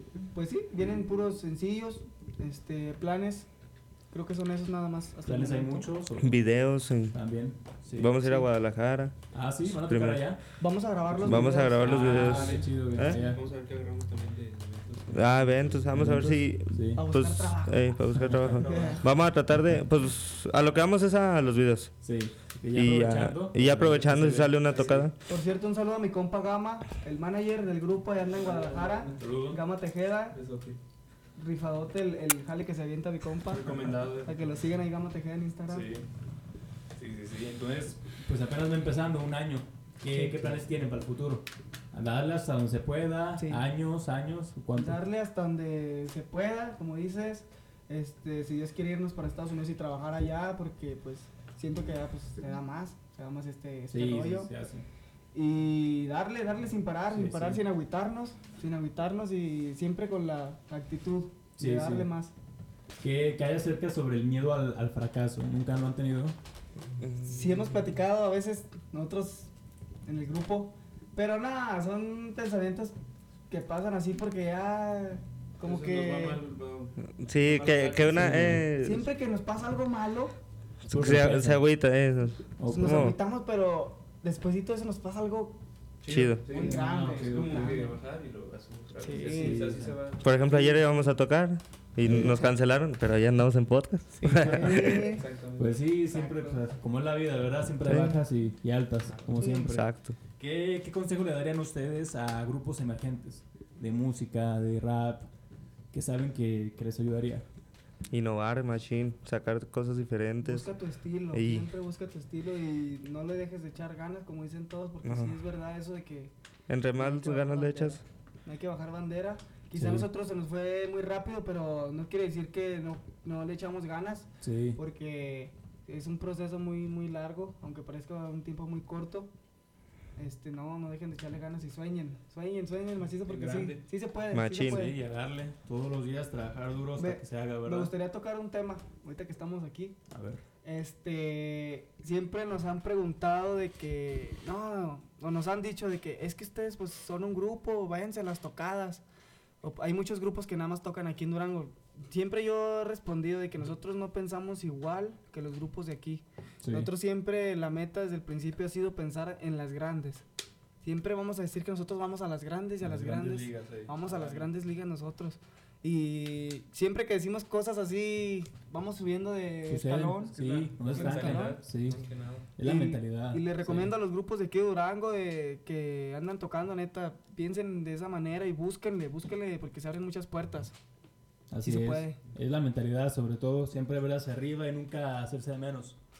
pues sí, vienen puros sencillos, este, planes. Creo que son esos nada más. hasta el pues. ¿Planes hay momento. muchos? o- Videos. en- También. Sí. Vamos a ir a Guadalajara. Ah, sí, van a tocar Primero. allá. Vamos a grabarlos. Vamos a grabar los ah, videos. qué chido, güey, ¿Eh? allá. Vamos a ver qué agarramos también de eventos. Ah, eventos. Vamos a ver si. Sí. A buscar Pues, trabajo. eh, para buscar trabajo. Eh, Vamos a tratar de. Pues a lo que vamos es a los videos. Sí. Y ya, y ya aprovechando si sale una tocada. Por cierto, un saludo a mi compa Gama, el manager del grupo allá anda en Guadalajara. Saludos. Gama Tejeda, Es ok. rifadote el, el jale que se avienta mi compa. Recomendado. eh. Para que lo sigan ahí, Gama Tejeda en Instagram. Sí. Sí, sí, sí. Entonces, pues apenas va empezando un año. ¿Qué, qué planes tienen para el futuro? Darle hasta donde se pueda, Sí. años, años, ¿cuánto? Darle hasta donde se pueda, como dices. Este, si Dios quiere irnos para Estados Unidos y trabajar allá, porque pues siento que allá pues, se da más, se da más este, este sí, sí, rollo. se hace. Y darle, darle sin parar, Sí, sin parar, sí. sin agüitarnos, sin agüitarnos y siempre con la actitud Sí, sí. de darle más. ¿Qué, qué hay acerca sobre el miedo al, al fracaso? ¿Nunca lo han tenido? Si hemos platicado a veces nosotros en el grupo, pero nada, son pensamientos que pasan así porque ya como Entonces que nos va mal, va- Sí, que, que una. Eh, siempre que nos pasa algo malo, se, se agüita, eh. ¿O nos ¿cómo? agüitamos, pero después de todo eso nos pasa algo. Chido. Sí, Muy no, grande, Es muy como grande. que bajar y lo hacemos rápido. Sí, Y así- sí, así sí. se va. Por ejemplo, ayer íbamos a tocar y nos cancelaron, pero ya andamos en podcast. eh, Exactamente. Pues sí, siempre, Exacto. pues, como es la vida, ¿verdad? Siempre hay Sí. bajas y, y altas, como Sí. siempre. Exacto. ¿Qué, ¿Qué consejo le darían ustedes a grupos emergentes de música, de rap, que saben que, que les ayudaría? Innovar, machine, sacar cosas diferentes. busca tu estilo, Y- siempre busca tu estilo y no le dejes de echar ganas, como dicen todos, porque Ajá. sí es verdad eso de que Entre No hay más que bajar ganas le bandera. echas. No hay que bajar bandera. Quizá Sí. a nosotros se nos fue muy rápido, pero no quiere decir que no, no le echamos ganas, Sí. porque es un proceso muy, muy largo, aunque parezca un tiempo muy corto. Este, no, no dejen de echarle ganas y sueñen, sueñen, sueñen macizo, porque sí, grande. sí se puede. sí se Machín. puede. y a darle todos los días, trabajar duro hasta Pues, Me- que se haga, Me ¿verdad? gustaría tocar un tema, ahorita que estamos aquí. A ver. Este, siempre nos han preguntado de que, no, o nos han dicho de que es que ustedes pues son un grupo, váyanse a las tocadas. O, hay muchos grupos que nada más tocan aquí en Durango. Siempre yo he respondido de que nosotros no pensamos igual que los grupos de aquí. Sí. Nosotros siempre la meta desde el principio ha sido pensar en las grandes. Siempre vamos a decir que nosotros vamos a las grandes y a las grandes. ligas ahí. Vamos a las grandes ligas nosotros. Y siempre que decimos cosas así, vamos subiendo de Suceden, escalón. Sí, no es Más que franca, nada, Sí. más que nada. Es la Y- mentalidad. Y les sí. recomiendo a los grupos de aquí de Durango de, que andan tocando, neta, piensen de esa manera y búsquenle, búsquenle porque se abren muchas puertas. Así sí se es. puede. Es la mentalidad, sobre todo, siempre ver hacia arriba y nunca hacerse de menos.